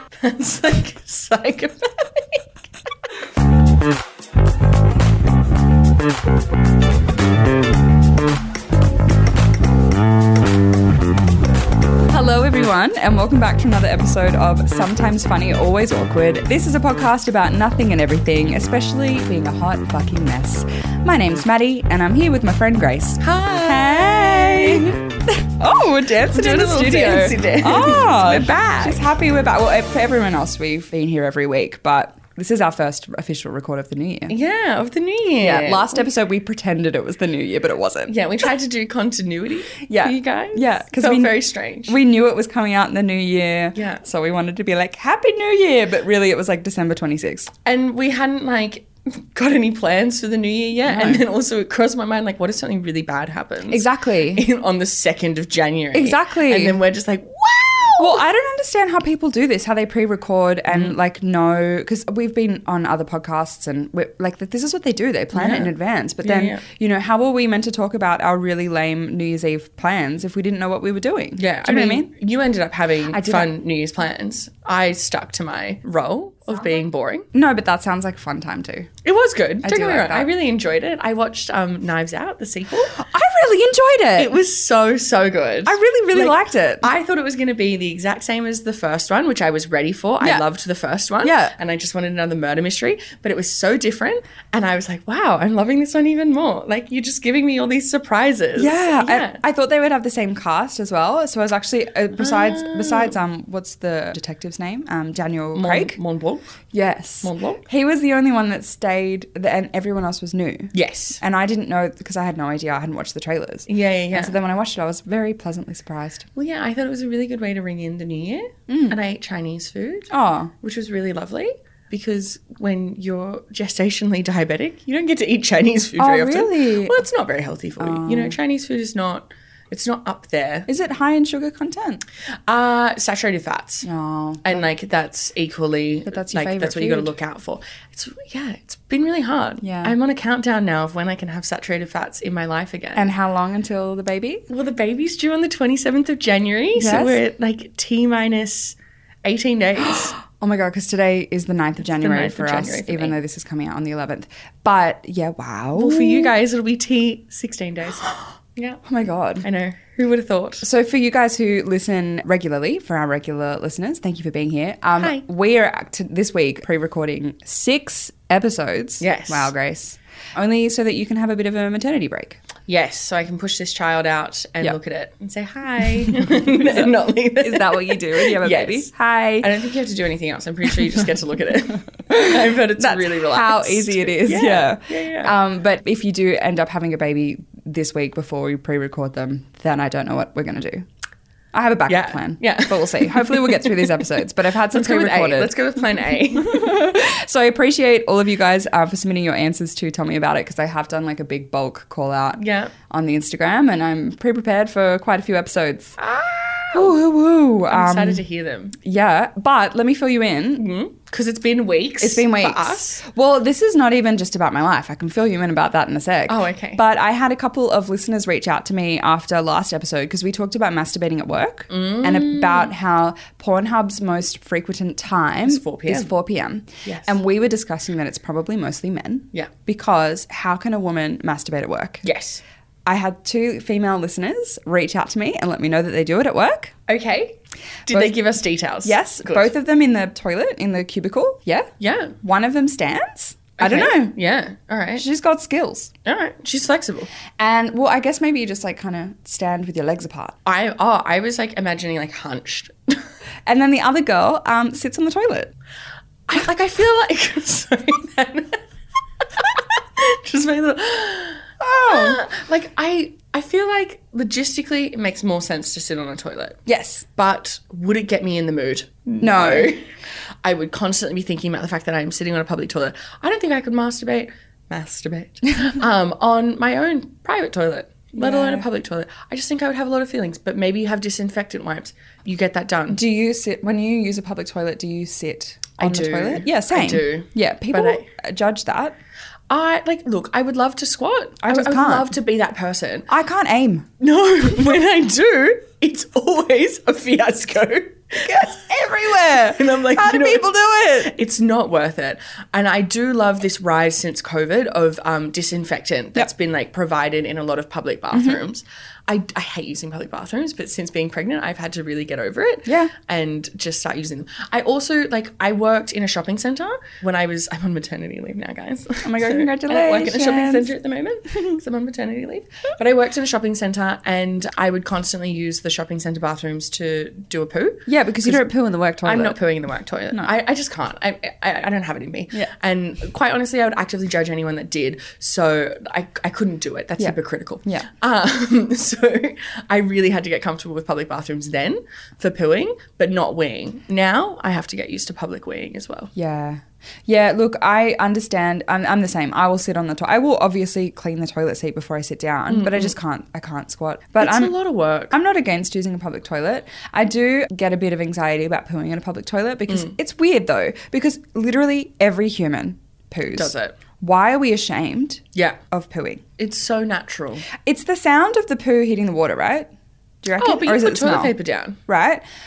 That's like psychopathic. Hello, everyone, and welcome back to another episode of Sometimes Funny, Always Awkward. This is a podcast about nothing and everything, especially being a hot fucking mess. My name's Maddie, and I'm here with my friend Grace. Hi. oh, we're dancing in doing the a little studio. dancey dance. Oh, We're back. She's happy we're back. Well, for everyone else, we've been here every week, but this is our first official record of the new year. Yeah, of the new year. Yeah, last episode we pretended it was the new year, but it wasn't. Yeah, we tried to do continuity. Yeah. for you guys. Yeah, 'cause felt we- very strange. We knew it was coming out in the new year. Yeah. So we wanted to be like, Happy New Year. But really, it was like December 26th. and we hadn't like got any plans for the new year yet. And then also it crossed my mind like, what if something really bad happens? Exactly. on the second of January. Exactly. And then we're just like, wow. Well, I don't understand how people do this, how they pre record and like know, because we've been on other podcasts and we're, like that this is what they do. They plan it in advance. But Yeah, then, yeah. you know, how were we meant to talk about our really lame New Year's Eve plans if we didn't know what we were doing? yeah, Do you know what I mean? you ended up having I did fun New Year's plans. I stuck to my role of being boring. No, but that sounds like a fun time too. It was good. Don't do get me like wrong. that. I really enjoyed it. I watched um, Knives Out, the sequel. I really enjoyed it. It was so so good. I really, really liked it. I thought it was going to be the exact same as the first one, which I was ready for. Yeah. I loved the first one, Yeah. and I just wanted another murder mystery. But it was so different, and I was like, "Wow, I'm loving this one even more." Like you're just giving me all these surprises. Yeah, yeah. I, I thought they would have the same cast as well. So I was actually uh, besides besides um what's the detective's name um Daniel Oh. Mon- Craig. Mon Blanc. yes, Mon Blanc? He was the only one that stayed, th- and everyone else was new. Yes. And I didn't know because I had no idea. I hadn't watched the trailers. Yeah, yeah, yeah. And so then when I watched it, I was very pleasantly surprised. well, yeah, I thought it was a really good way to ring in the new year, and I ate Chinese food, Oh, which was really lovely. Because when you're gestationally diabetic, you don't get to eat Chinese food Oh, very often. really? Well, it's not very healthy for you. You know, Chinese food is not. It's not up there. is it high in sugar content? Uh, saturated fats. Oh, And like that's equally But that's your like favourite that's what you got to food. look out for. It's yeah, it's been really hard. Yeah. I'm on a countdown now of when I can have saturated fats in my life again. and how long until the baby? well, the baby's due on the 27th of January, Yes. so we're at like T minus 18 days. Oh my god, because today is the 9th of January 9th of for January us, for even me. though this is coming out on the eleventh. But yeah, wow. well, for you guys it'll be T 16 days. yeah. oh my god. I know. Who would have thought? So, for you guys who listen regularly, for our regular listeners, thank you for being here. Um, Hi. We are act- this week pre recording six episodes. Yes. Wow, Grace. Only so that you can have a bit of a maternity break. Yes, so I can push this child out and Yeah. look at it and say hi and not leave it. Is that what you do when you have a Yes. baby? Hi. I don't think you have to do anything else. I'm pretty sure you just get to look at it. I've heard it's That's really relaxed. How easy it is. Yeah. Yeah. Yeah, yeah. Um, but if you do end up having a baby this week before we pre record them, then I don't know what we're going to do. I have a backup Yeah. plan. Yeah. But we'll see. Hopefully, we'll get through these episodes. But I've had some Let's go pre with A. recorded. Let's go with plan A. So I appreciate all of you guys uh, for submitting your answers to Tell Me About It because I have done like a big bulk call out Yeah. on the Instagram and I'm pre prepared for quite a few episodes. Woo, woo, woo. Um, I'm Ah, excited to hear them yeah, but let me fill you in. because it's been weeks. It's been weeks. for us. Well, this is not even just about my life. I can fill you in about that in a sec. Oh, okay. But I had a couple of listeners reach out to me after last episode because we talked about masturbating at work Mm. and about how Pornhub's most frequent time is 4 p.m.. 4 p.m. Yes. And we were discussing that it's probably mostly men. Yeah. Because how can a woman masturbate at work? Yes. I had two female listeners reach out to me and let me know that they do it at work. Okay. Did Both- they give us details? Yes, Good. both of them in the toilet, in the cubicle. Yeah. Yeah. One of them stands. I don't Okay. know. Yeah. All right. She's got skills. All right. She's flexible. And well, I guess maybe you just like kind of stand with your legs apart. I oh, I was like imagining like hunched. And then the other girl um, sits on the toilet. I, like I feel like sorry, then. just my little Oh. Ah, like I I feel like logistically it makes more sense to sit on a toilet. Yes. But would it get me in the mood? No. I would constantly be thinking about the fact that I'm sitting on a public toilet. I don't think I could masturbate, masturbate, um, on my own private toilet, let alone a public toilet. I just think I would have a lot of feelings. But maybe you have disinfectant wipes. You get that done. Do you sit when you use a public toilet? Do you sit on the do. toilet? Yeah, I same. do. Yeah, people I- uh judge that. I like look. I would love to squat. I, just would can't. love to be that person. I can't aim. No, when I do, it's always a fiasco. It's everywhere. And I'm like, how do you know- people do it? It's not worth it. And I do love this rise since COVID of um, disinfectant that's been like provided in a lot of public Mm-hmm. bathrooms. I, I hate using public bathrooms, but since being pregnant, I've had to really get over it. Yeah. And just start using them. I also like, I worked in a shopping center when I was, I'm on maternity leave now, guys. Oh my God, I work in a shopping congratulations. center at the moment because I'm on maternity leave. But I worked in a shopping center and I would constantly use the shopping center bathrooms to do a poo. Yeah, because you don't poo in the work toilet. I'm not pooing in the work toilet. I, I just can't. I, I I don't have it in me. Yeah. And quite honestly, I would actively judge anyone that did. So I, I couldn't do it. That's Yeah. hypocritical. Yeah. Um, so I really had to get comfortable with public bathrooms then for pooing, but not weeing. Now I have to get used to public weeing as well. Yeah. Yeah, look, I understand. I'm, I'm the same. I will sit on the toilet. I will obviously clean the toilet seat before I sit down, but I just can't. I can't squat. But Mm-hmm. It's I'm a lot of work. I'm not against using a public toilet. I do get a bit of anxiety about pooing in a public toilet because Mm. it's weird though, because literally every human poos. Does it. Why are we ashamed yeah. of pooing? It's so natural. It's the sound of the poo hitting the water, right? Do you reckon? Oh, but you is put it toilet smell? paper down. right?